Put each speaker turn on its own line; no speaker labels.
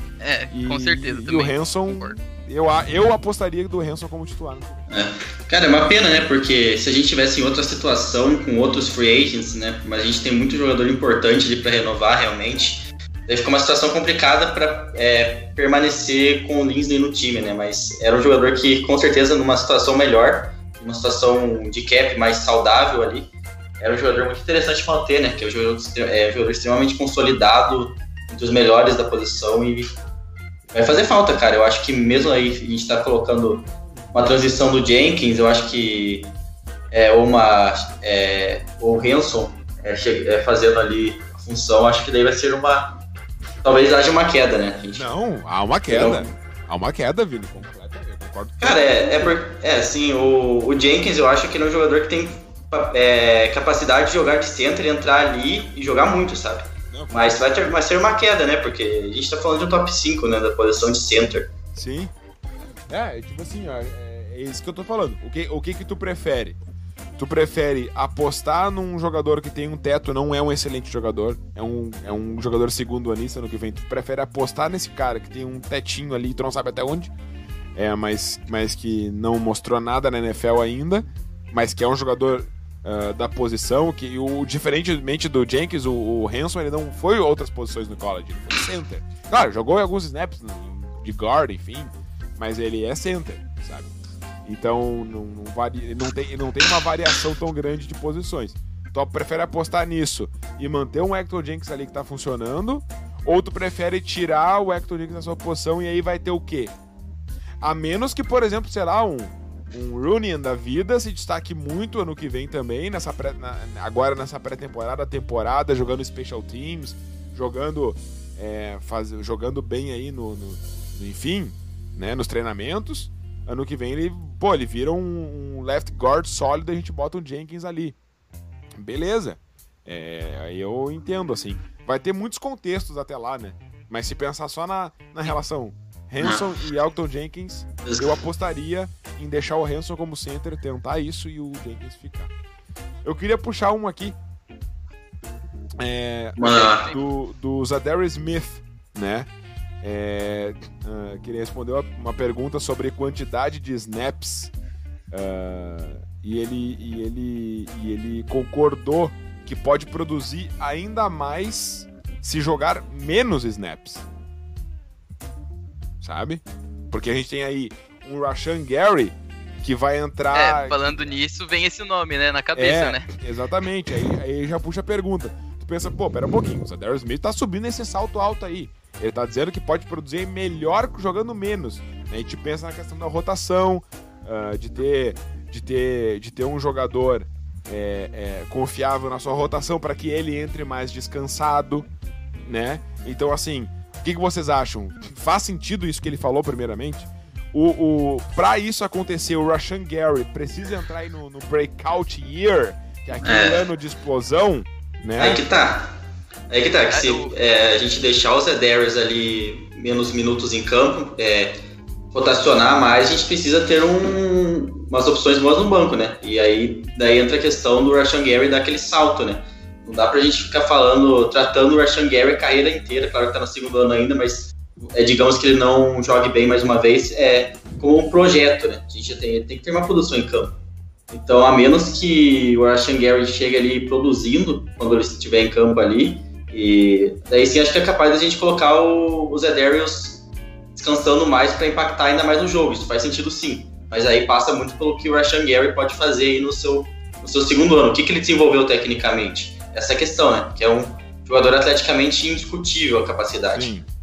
É,
e,
com certeza.
E
também.
o Hanson, eu, eu apostaria do Hanson como titular.
É. Cara, é uma pena, né? Porque se a gente tivesse em outra situação, com outros free agents, né? Mas a gente tem muito jogador importante ali para renovar realmente. Daí ficou uma situação complicada para é, permanecer com o Linsley no time, né? Mas era um jogador que, com certeza, numa situação melhor, numa situação de cap mais saudável ali, era um jogador muito interessante manter, né? Que é um jogador, é um jogador extremamente consolidado, um dos melhores da posição e vai fazer falta, cara. Eu acho que mesmo aí a gente tá colocando uma transição do Jenkins, eu acho que é uma é, o Hanson é, é, fazendo ali a função, acho que daí vai ser uma talvez haja uma queda, né?
Gente... Não, há uma queda. Então, há uma queda, Vini, completamente. Concordo.
Cara, é, é, por, é assim, o, o Jenkins eu acho que ele é um jogador que tem é, capacidade de jogar de centro e entrar ali e jogar muito, sabe? Mas vai, ter, vai ser uma queda, né? Porque a gente tá falando de um top 5, né? Da posição de center.
Sim. É, tipo assim, ó, é, é, isso que eu tô falando. O que, o que que tu prefere? Tu prefere apostar num jogador que tem um teto, não é um excelente jogador, é um, é um jogador segundo anista no que vem. Tu prefere apostar nesse cara que tem um tetinho ali, tu não sabe até onde, é, mas, mas que não mostrou nada na NFL ainda, mas que é um jogador uh, da posição, que o diferentemente do Jenkins, o, o Hanson ele não foi outras posições no college, ele foi center. Claro, jogou alguns snaps de guard, enfim, mas ele é center, sabe? Então não, não, não, tem, não tem uma variação tão grande de posições. Tu prefere apostar nisso e manter um Hector Jenkins ali que tá funcionando, ou tu prefere tirar o Hector Jenkins da sua posição e aí vai ter o quê? A menos que, por exemplo, sei lá, um, um Rooney da vida se destaque muito ano que vem também, nessa pré, na, agora nessa pré-temporada, temporada, jogando Special Teams, jogando, é, faz, jogando bem aí no, no, no, enfim, né, nos treinamentos. Ano que vem ele, pô, ele vira um, um left guard sólido a gente bota um Jenkins ali. Beleza. É, aí eu entendo, assim. Vai ter muitos contextos até lá, né? Mas se pensar só na, na relação Hanson e Elton Jenkins, eu apostaria em deixar o Hanson como center, tentar isso e o Jenkins ficar. Eu queria puxar um aqui. É, do, do Zadary Smith, né? É, uh, queria responder uma pergunta sobre quantidade de snaps. Uh, e, ele, e, ele, e ele concordou que pode produzir ainda mais se jogar menos snaps sabe? Porque a gente tem aí um Rashan Gary que vai entrar.
É, falando nisso, vem esse nome, né, na cabeça,
é,
né?
Exatamente. Aí, aí já puxa a pergunta. Tu pensa, pô, pera um pouquinho, o Zadar Smith tá subindo esse salto alto aí. Ele tá dizendo que pode produzir melhor jogando menos. Né? A gente pensa na questão da rotação, uh, de, ter, de, ter, de ter um jogador é, é, confiável na sua rotação para que ele entre mais descansado, né? Então, assim, o que, que, vocês acham? Faz sentido isso que ele falou, primeiramente? O, o, pra isso acontecer, o Rashan Gary precisa entrar aí no, no breakout year, que é aquele é. ano de explosão, né?
Aí que tá. Aí que tá, que se é, a gente deixar os Edarius ali menos minutos em campo, é, rotacionar mais, a gente precisa ter um, umas opções boas no banco, né? E aí daí entra a questão do Rashan Gary dar aquele salto, né? Não dá pra gente ficar falando, tratando o Rashan Gary a carreira inteira, claro que tá no segundo ano ainda, mas é, digamos que ele não jogue bem mais uma vez, é como um projeto, né? A gente tem, tem que ter uma produção em campo. Então, a menos que o Rashan Gary chegue ali produzindo quando ele estiver em campo ali, e daí sim acho que é capaz da gente colocar o, o Zedarius descansando mais para impactar ainda mais no jogo. Isso faz sentido sim. Mas aí passa muito pelo que o Rashan Gary pode fazer aí no seu, no seu segundo ano. O que, que ele desenvolveu tecnicamente? essa questão, né? Que é um jogador atleticamente indiscutível a capacidade. Sim.